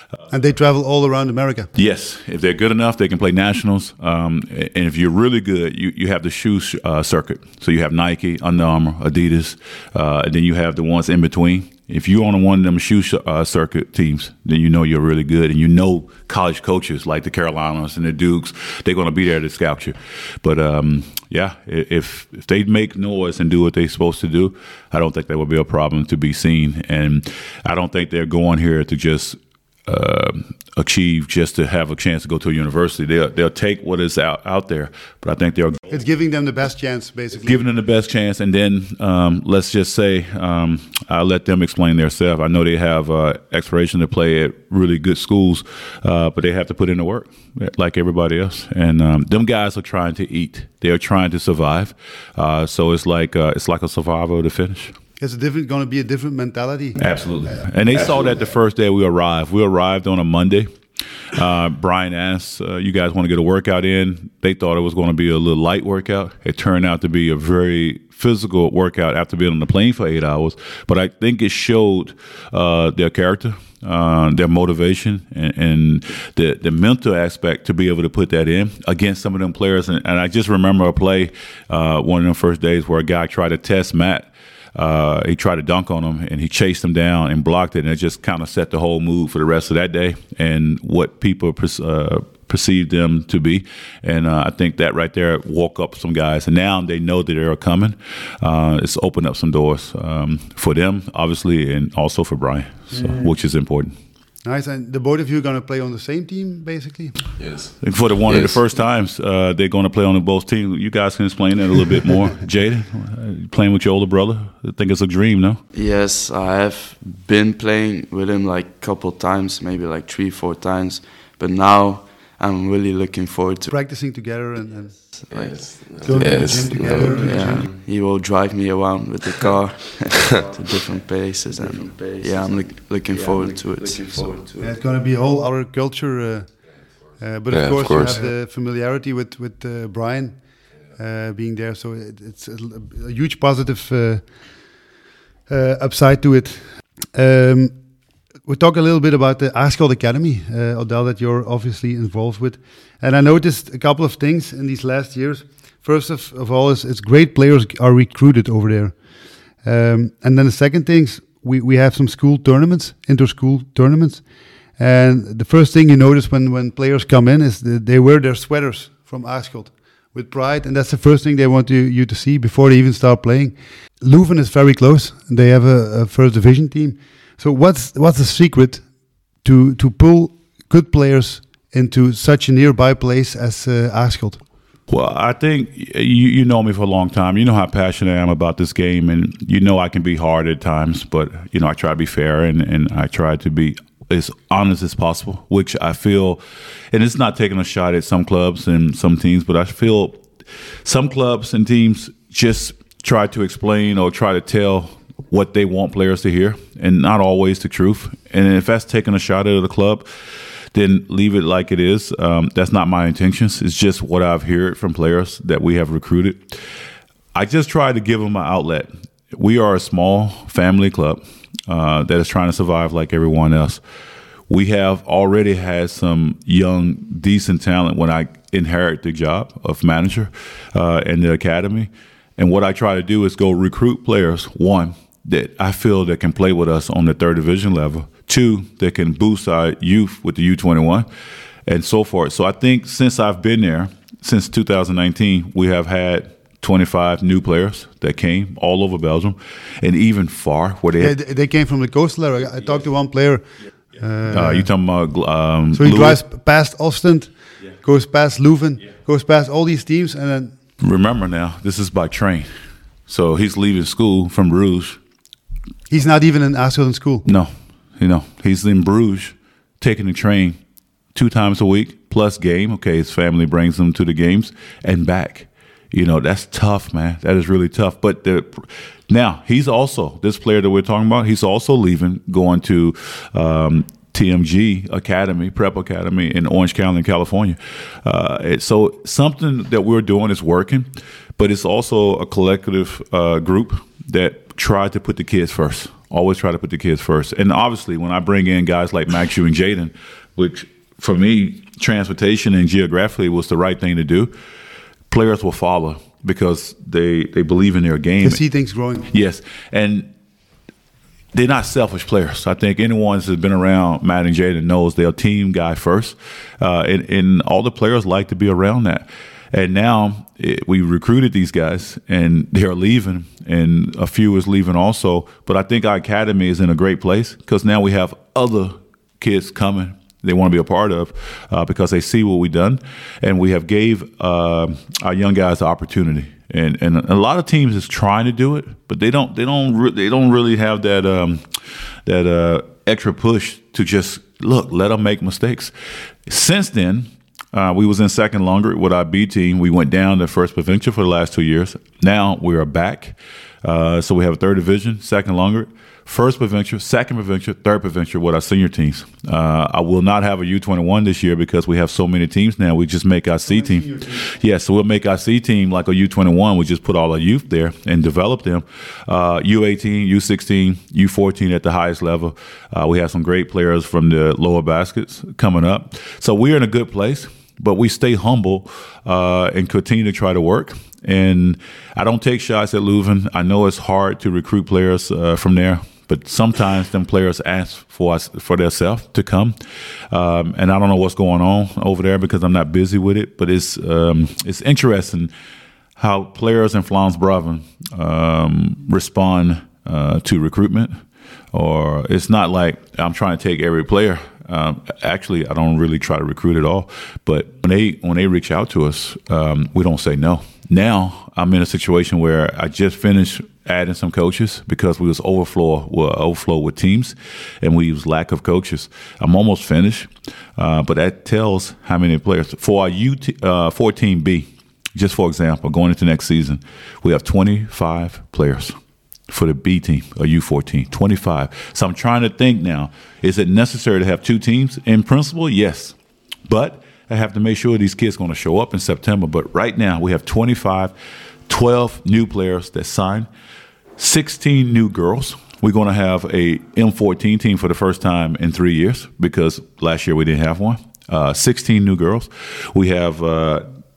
And they travel all around America. Yes, if they're good enough, they can play nationals. Um, and if you're really good, you, you have the shoe uh, circuit. So you have Nike, Under Armour, Adidas, uh, and then you have the ones in between. If you're on one of them shoe uh, circuit teams, then you know you're really good, and you know college coaches like the Carolinas and the Dukes, they're going to be there to scout you. But um, yeah, if if they make noise and do what they're supposed to do, I don't think that would be a problem to be seen. And I don't think they're going here to just uh, achieve just to have a chance to go to a university. They'll they'll take what is out out there, but I think they're It's giving them the best chance, basically. giving them the best chance. And then um, let's just say um, I'll let them explain themselves. I know they have uh, expiration to play at really good schools, uh, but they have to put in the work like everybody else. And um, them guys are trying to eat. They are trying to survive. Uh, so it's like uh, it's like a survival to finish. It's a different, going to be a different mentality. Absolutely. And they saw that the first day we arrived. We arrived on a Monday. Uh, Brian asked, uh, "You guys want to get a workout in?" They thought it was going to be a little light workout. It turned out to be a very physical workout after being on the plane for eight hours. But I think it showed uh, their character, uh, their motivation, and, and the the mental aspect to be able to put that in against some of them players. And, and I just remember a play, uh, one of them first days, where a guy tried to test Matt. Uh, he tried to dunk on him and he chased him down and blocked it, and it just kind of set the whole mood for the rest of that day and what people uh, perceived them to be. And uh, I think that right there woke up some guys, and now they know that they're coming. Uh, it's opened up some doors um, for them, obviously, and also for Brian, so, which is important. Nice. And the both of you are going to play on the same team, basically? Yes. And for the one of the first times uh, they're going to play on the both teams. You guys can explain that a little bit more. Jayden, uh, playing with your older brother, I think it's a dream, no? Yes, I have been playing with him like a couple times, maybe like three, four times. But now I'm really looking forward to Practicing together and, and like, Yes. Going to the Yes. gym together. No. yeah, he will drive me around with the car to different places, and yeah, I'm look, looking forward to it. Looking forward So, yeah, it's going to be a whole other culture. Uh, uh, but Yeah, of of course, you course. have the familiarity with with uh, Brian uh, being there, so it, it's a, a huge positive uh, uh, upside to it. Um, we talk a little bit about the Aarschot Academy, uh, Odell, that you're obviously involved with, and I noticed a couple of things in these last years. First of, of all, is it's great players are recruited over there, um, and then the second things we, we have some school tournaments, inter-school tournaments, and the first thing you notice when, when players come in is that they wear their sweaters from Aarschot with pride, and that's the first thing they want you, you to see before they even start playing. Leuven is very close; they have a, a first division team. So what's what's the secret to to pull good players into such a nearby place as uh? Well, I think you, you know me for a long time. You know how passionate I am about this game, and you know I can be hard at times, but you know I try to be fair and, and I try to be as honest as possible, which I feel, and it's not taking a shot at some clubs and some teams, but I feel some clubs and teams just try to explain or try to tell what they want players to hear, and not always the truth. And if that's taking a shot at the club, then leave it like it is. Um, that's not my intentions. It's just what I've heard from players that we have recruited. I just try to give them an outlet. We are a small family club uh, that is trying to survive like everyone else. We have already had some young, decent talent when I inherit the job of manager uh, in the academy. And what I try to do is go recruit players, one, that I feel that can play with us on the third division level, two, that can boost our youth with the U21, and so forth. So I think since I've been there, since 2019, we have had 25 new players that came all over Belgium and even far where they Yeah, had, they came from the coastal area. I talked to one player. Uh, uh, you talking about um, so he drives past Ostend, goes past Leuven, goes past all these teams, and then Remember now, this is by train. So he's leaving school from Bruges. He's not even in in school. No, you know, he's in Bruges taking the train two times a week plus game. Okay, his family brings him to the games and back. You know, that's tough, man. That is really tough. But the now he's also this player that we're talking about. He's also leaving, going to um, TMG Academy, Prep Academy in Orange County, California. Uh, so something that we're doing is working, but it's also a collective uh, group that try to put the kids first. Always try to put the kids first. And obviously, when I bring in guys like Matthew and Jayden, which for me, transportation and geographically was the right thing to do, players will follow because they they believe in their game. You see things growing. Yes, and they're not selfish players. I think anyone that's been around Matt and Jayden knows they're a team guy first, uh, and, and all the players like to be around that. And now it, we recruited these guys, and they're leaving, and a few is leaving also. But I think our academy is in a great place because now we have other kids coming they want to be a part of uh, because they see what we've done, and we have gave uh, our young guys the opportunity. And and a lot of teams is trying to do it, but they don't they don't re- they don't really have that um, that uh, extra push to just look let them make mistakes. Since then, uh, we was in second longer with our B team. We went down to first provincial for the last two years. Now we are back. Uh, so we have a third division, second longer, first provincial, second provincial, third provincial with our senior teams. Uh, I will not have a U21 this year because we have so many teams now. We just make our C team. Yeah, so we'll make our C team like a U21. We just put all our youth there and develop them. Uh, U18, U16, U14 at the highest level. Uh, we have some great players from the lower baskets coming up. So we're in a good place but we stay humble uh, and continue to try to work. And I don't take shots at Leuven. I know it's hard to recruit players uh, from there, but sometimes them players ask for us for themselves to come. Um, and I don't know what's going on over there because I'm not busy with it. But it's um, it's interesting how players in Vlaams-Brabant um, respond uh, to recruitment or it's not like I'm trying to take every player. Um, actually, I don't really try to recruit at all. But when they when they reach out to us, um, we don't say no. Now I'm in a situation where I just finished adding some coaches because we was overflow well, overflow with teams, and we was lack of coaches. I'm almost finished, uh, but that tells how many players for our UT, uh, 14B. Just for example, going into next season, we have 25 players for the B team, a U14, 25. So I'm trying to think now, is it necessary to have two teams? In principle, yes. But I have to make sure these kids are going to show up in September. But right now, we have 25, 12 new players that signed, 16 new girls. We're going to have a M14 team for the first time in three years because last year we didn't have one. Uh, 16 new girls. We have uh,